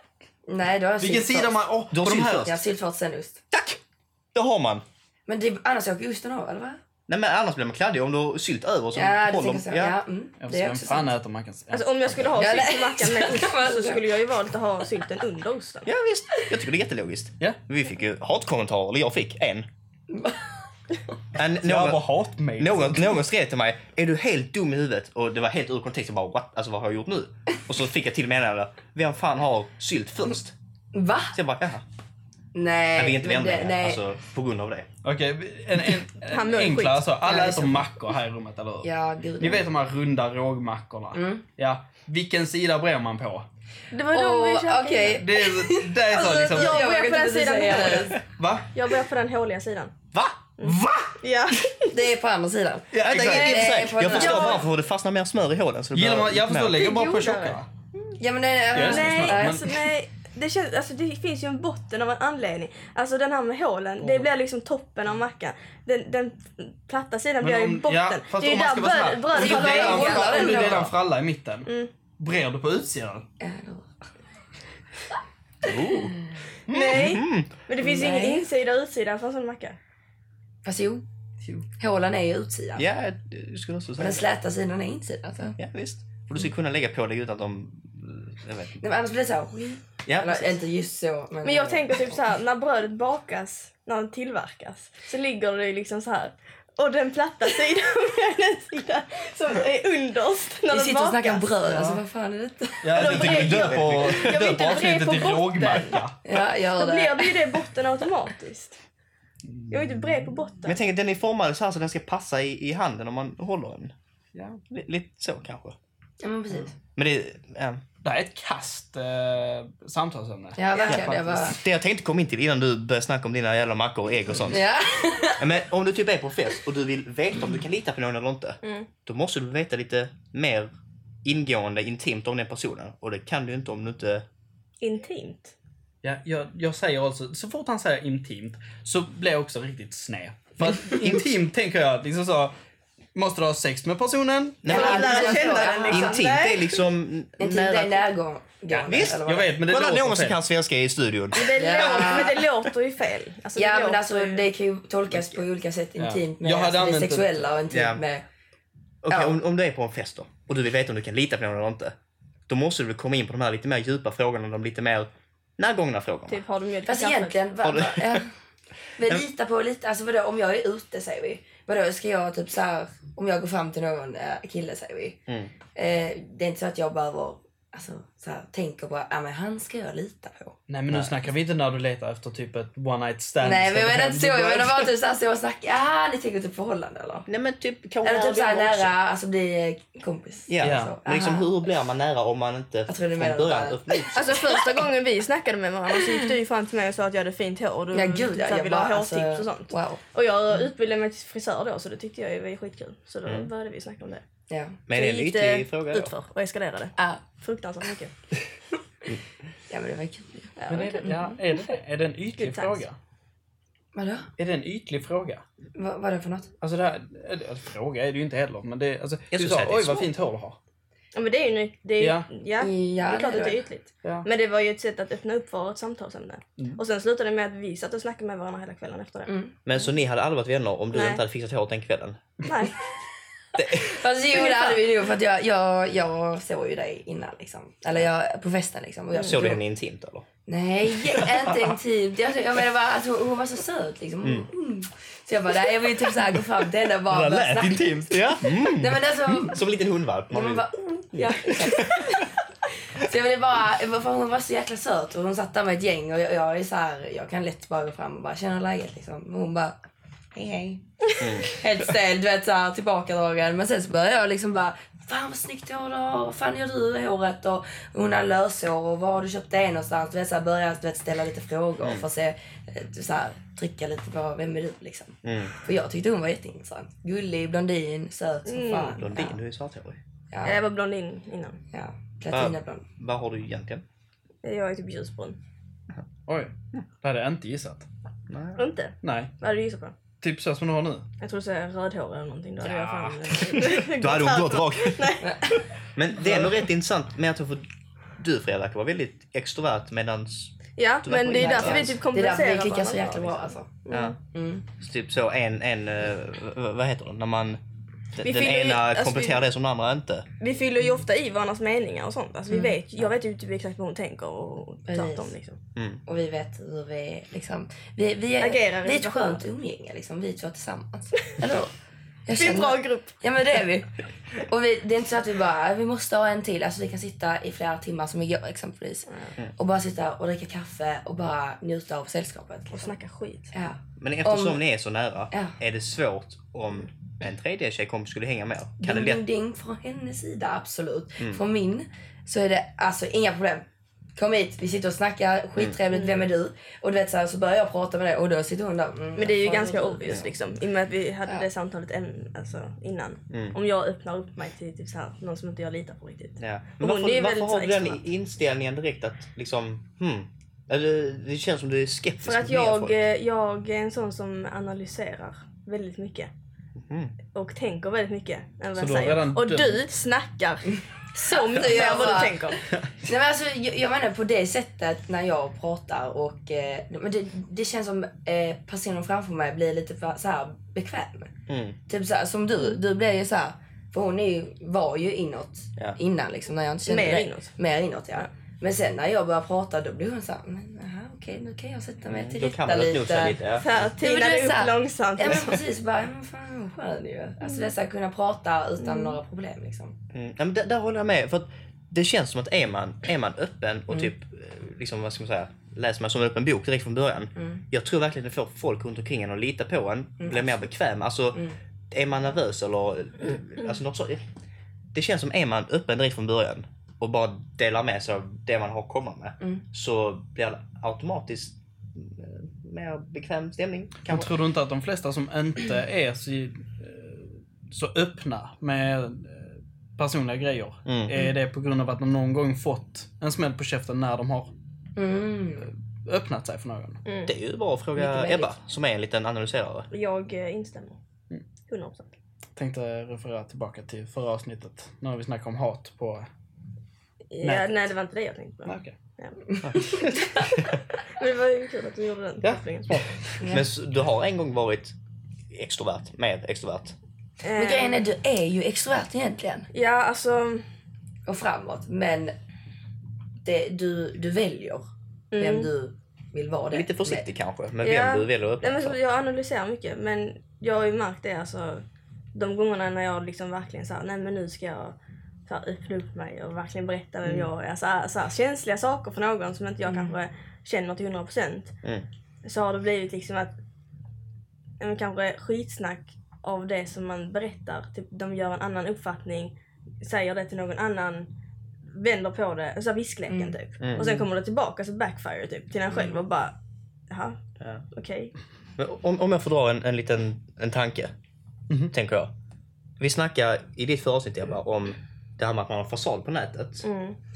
du menar. Nej, då har jag vilken sylt sida först. man... Åh, Du har på de sylt här. först. Jag har sylt först, sen ost. Tack! Det har man. Men det, annars åker osten av, eller vad? Nej men annars blir man kladdig om du har sylt över så Ja, det håller- tänker jag så. Ja, mm, Jag det förstår, är vem också fan sant. äter mackan? Alltså om jag skulle ha Ja, sylt nej. på mackan med ost så skulle jag ju valt att ha sylten under osten. Ja visst, jag tycker det är jättelogiskt. Ja. Vi fick ju hatkommentarer, eller jag fick en. en Jag någon, var hatmail. någon, någon skrev till mig, är du helt dum i huvudet? Och det var helt ur kontext, jag bara what? Alltså vad har jag gjort nu? Och så fick jag till meddelandet, vem fan har sylt först? Va? Så jag bara, jaha. Nej. Nej, vi är inte men vänner det- längre, nej. alltså på grund av det. Okej, en, en, Han en mår enklare skit. så. Alla Ja, äter det är mackor här i rummet, eller hur? Ja, gud. Ni vet de här runda rågmackorna? Ja. Vilken sida brer man på? Det var de vi Åh, käkade. okej. Det är, det är Alltså, så liksom... jag börjar på den inte sidan säga med. det. Va? Jag börjar på den håliga sidan. Va? Va? Ja. Alltså, Det är på andra sidan. Ja, vänta, exakt. jag, Nej, jag, på jag, jag den- förstår Ja. varför det fastnar mer smör i hålen. Så det Gillar blir man, jag lite förstår, mer- lägger bara på godare. tjockare. Ja, men eh, det, ja, det är Nej, smart, men- alltså, nej. Det, känns, alltså, det finns ju en botten av en anledning. Alltså den här med hålen, det blir liksom toppen av mackan. Den, den platta sidan Men blir om- ju botten. ja, fast det är ju om man där ska vara Alltså, så bröd- här, brödet Om du faller i delar en fralla- hålla hålen om du då. den delar en fralla i mitten. brer du på utsidan? Eller, Nej. Mm. Men det finns ju Nej. ingen insida och utsida för en sån macka. fast jo, hålan är ju utsidan. Ja, du skulle också Och säga den det. släta sidan är insidan. alltså. Så. Ja, visst. Och du skulle kunna lägga på dig utan att de... eh, Jag vet inte. Nej, men annars blir det så här... Ja, Eller eh, precis. inte just så. Men, Men jag tänker typ så här, när brödet bakas, när det tillverkas, så ligger det ju liksom så här. Och den platta sidan och den sida som är underst när Vi den sitter och bakas. snackar bröd. Ja. Alltså, vad fan är detta? Ja, Eller du tänker brer- döpa jag vill döpa inte bre avsnittet på till botten. rågmacka. Ja, Då gör blir det. det ju det botten automatiskt. Jag är ju inte bred på Men botten. jag tänker den är formad så här så den ska passa i, i handen om man håller den. Ja. Li- lite så kanske. Ja, men precis. Men det... ja. Det här är ett kast eh, samtalsämne. Ja, verkligen. Ja, det var... Det jag tänkte komma in till innan du började snacka om dina jävla mackor och ägg och sånt. Ja. Ja, Men om du typ är på fest och du vill veta om du kan lita på någon eller inte. Mm. Då måste du veta lite mer ingående, intimt om den personen. Och det kan du inte om du inte... Intimt. Ja, jag, jag säger alltså, så fort han säger intimt så blir jag också riktigt sned. För att intimt tänker jag liksom så, måste du ha sex med personen? Nej, Eller att men, lära känna den liksom. intimt är liksom Intimt är typ nära... närgång. Ja, visst, Jag vet men det Kolla låter någon som fel. kan svenska i studion. Det Ja. låter, men det låter ju fel. Alltså, Ja, men låter alltså ju- det kan ju tolkas på olika sätt. Intimt med Jag hade alltså, det använt det. sexuella och intimt Ja. med... Okej, Ja. om, om du är på en fest då, och du vill veta om du kan lita på någon eller inte. Då måste du väl komma in på de här lite mer djupa frågorna, de lite mer närgångna frågorna. Typ har de mjölk i Fast kaffet? egentligen, va, Har du- va, ja. vi litar på lite, alltså vadå om jag är ute säger vi. Vadå ska jag typ så här, om jag går fram till någon eh, kille säger vi. Mm. Eh, det är inte så att jag behöver, alltså så här, tänker bara, ja men han ska jag lita på. Nej men nu snackar vi inte när du letar efter typ ett one night stand. Nej men jag istället för- menar inte så, jag menar bara typ såhär stå och snacka, ja ni tänker typ förhållande eller? Nej men typ kanske Eller typ såhär närgångna också. nära, alltså bli eh, kompis. Ja, Ja. Så, men liksom aha. hur blir man nära om man inte Jag tror du från menar början bara- öppnar upp sig? Alltså första gången vi snackade med varandra så gick du ju fram till mig och sa att jag hade fint hår och du Ja gud så ja, här jag ville bara ha alltså, hårtips och sånt. wow. Och jag Mm. utbildade mig till frisör då så det tyckte jag var skitkul. Så då började vi snacka om det. Ja. Men det är en Sen gick det ytlig fråga då. utför och eskalerade. Ah, Fruktansvärt mycket. ja men det var kul. Ja, Men är det, ja, är det, det? Är det en Good ytlig times. fråga? Vadå? Är det en ytlig fråga? Vad, vad är det för något? Alltså det här, eller, alltså, fråga är det ju inte heller men det, alltså, Jag skulle du sa säga att det är oj vad svårt." fint hår du har. Ja, men det är ju ny- det är, ju- Ja. ja. Ja, det är klart det att det är är det. ytligt. Ja. Men det var ju ett sätt att öppna upp för ett samtalsämne. Mm. Och sen slutade det med att vi satt och snackade med varandra hela kvällen efter det. Mm. Men så ni hade aldrig varit vänner om du Nej. inte hade fixat håret den kvällen? Nej. Fast jo det hade vi nog för att jag, jag, jag såg ju dig innan liksom. Eller jag, på festen liksom. Och jag Såg du henne intimt eller? Nej, inte intimt. Jag, jag menar bara att hon, hon var så söt liksom. Mm. Så jag bara, nej, jag vill ju typ såhär gå fram till henne och bara börja snacka. intimt. Ja. Mm. Nej men alltså, Som en liten hundvalp. ja, Man man vill- bara, mm, ja. exakt. Så jag ville bara, för hon var så jäkla söt och hon satt där med ett gäng och jag, jag är så här, jag kan lätt bara gå fram och bara känna läget liksom. Och hon bara, hej hej. Helt stel, du vet såhär tillbakadragen. Men sen så började jag liksom bara, fan vad snyggt hår du har, vad fan gör du i håret? Och hon har löshår och var har du köpt det någonstans? Du vet såhär började du vet, ställa lite frågor för att se, eh, du såhär trycka lite på vem är du liksom. Mm. För jag tyckte hon var jätteintressant. Gullig, blondin, söt som fan. Blondin, du är svarthårig. Ja, Jag ja, var blondin innan. ja. platinablond. Vad har du egentligen? Jag är typ ljusbrun. Oj, det hade jag inte gissat. Nej. Inte? Nej, Vad hade du gissat på? typ så som du har nu. Jag tror du säger rödhårig eller någonting. Då hade jag fan... Då hade hon gått rakt. Men det är nog rätt intressant med att för du Fredrik var väldigt extrovert medans Ja, Du var men på det är Instagram. därför vi typ Det är kompenserar därför vi klickar så varandra. jäkla bra alltså. ja, Mm. eh, typ så en, en eh, v- vad heter det, när man Vi den, den fyller ju- ena alltså, kompletterar vi- det som den andra inte. Vi fyller ju ofta i varandras meningar och sånt. Mm. Alltså, vi vet, jag vet ju typ exakt vad hon tänker och tvärtom. Liksom. Och vi vet hur vi liksom... Vi, vi Agerar är, i det är ett situationen. skönt umgänge liksom, vi två tillsammans. Eller hur? Jag Vi är en bra grupp. Ja men det är vi. Och vi, det är inte så att vi bara, "Ah, vi måste ha en till. Alltså vi kan sitta i flera timmar som igår exempelvis. Och bara sitta och dricka kaffe och bara njuta av sällskapet. Och Liksom. snackar skit. Ja. Men eftersom Om- ni är så nära, Ja. är det svårt om en tredje tjejkompis skulle hänga med? Kan det Mm. Ding, ding, lätt... ding från hennes sida, absolut. Från min så är det alltså inga problem. Kom hit, vi sitter och snackar, skittrevligt, vem är du? Och du vet så, här, så börjar jag prata med dig och då sitter hon där. Mm, Men det är ju fan, ganska vad du- obvious liksom. I och med att vi hade det samtalet en, alltså, innan. Mm. Om jag öppnar upp mig till typ, så här, någon som inte jag litar på riktigt. Ja. Hon Men är varför, väldigt varför har du den extrovert. inställningen direkt att liksom, hmm, eller, det känns som du är skeptisk För att mot nya jag, folk. eh, jag är en sån som analyserar väldigt mycket. Och tänker väldigt mycket. Än vad Mm. Så jag du säger. har redan Och dömt. du snackar Så mycket mer än vad du tänker. Nej, men alltså, jag, jag menar på det sättet när jag pratar och eh, men det, det känns som eh, personen framför mig blir lite för, så här bekväm. Mm. Typ så här, som du, du blir ju så här, för hon är ju, var ju inåt Ja. innan liksom när jag inte kände Mer dig. inåt. Mer inåt ja. Men sen när jag börjar prata då blir hon så här, men aha, okej nu kan jag sätta mig till Då kan rätta man öppna upp sig lite. lite. Ja. Så här, Ja, men tinar du det är så upp här- långsamt. Ja men precis, bara, ja, men fan hon skön ju. Alltså det är så här, kunna prata utan Mm. några problem liksom. Mm. Nej, men där, där håller jag med. För att det känns som att är man, är man öppen Mm. och typ, eh, liksom, vad ska man säga, läser man som en öppen bok direkt från början. Mm. Jag tror verkligen det får folk runt omkring en att lita på en, bli mer bekväm. Alltså, Mm. är man nervös eller eh, alltså, något så. Det känns som är man öppen direkt från början och bara delar med sig av det man har att komma med. Mm. Så blir det automatiskt eh, mer bekväm stämning. Men Kanske. tror du inte att de flesta som inte är så, eh, så öppna med eh, personliga grejer, Mm. är det på grund av att de någon gång fått en smäll på käften när de har Mm. öppnat sig för någon? Det är ju bara att fråga Mycket möjligt. Ebba som är en liten analyserare. Jag eh, instämmer. Mm. 100%. Tänkte referera tillbaka till förra avsnittet, när vi snackade om hat på... Ja, Nej. nej, det var inte det jag tänkte på. Nej, okej. Ja. men det var ju kul att du gjorde den Ja. kopplingen. Men s- du har en gång varit extrovert med extrovert. Men Eh, grejen är, du är ju extrovert egentligen. Ja, alltså. och framåt. Men det, du, du väljer Mm. vem du vill vara det Lite försiktig kanske med vem Ja. du väljer att öppna Nej, men så för. jag analyserar mycket men jag har ju märkt det alltså de gångerna när jag liksom verkligen såhär, nej men nu ska jag så här, öppna upp mig och verkligen berätta Mm. vem jag är. Alltså, så här, känsliga saker för någon som inte jag kanske känner till 100% Mm. så har det blivit liksom att ja, men kanske skitsnack av det som man berättar. Typ de gör en annan uppfattning, säger det till någon annan, vänder på det, så här viskleken typ. Mm. Och sen kommer det tillbaka så backfire typ till en själv och bara, jaha, Ja. okej. Men om, om jag får dra en, en liten en tanke, tänker jag. Vi snackade i ditt förra avsnitt Ebba om det här med att man har fasad på nätet. Mm.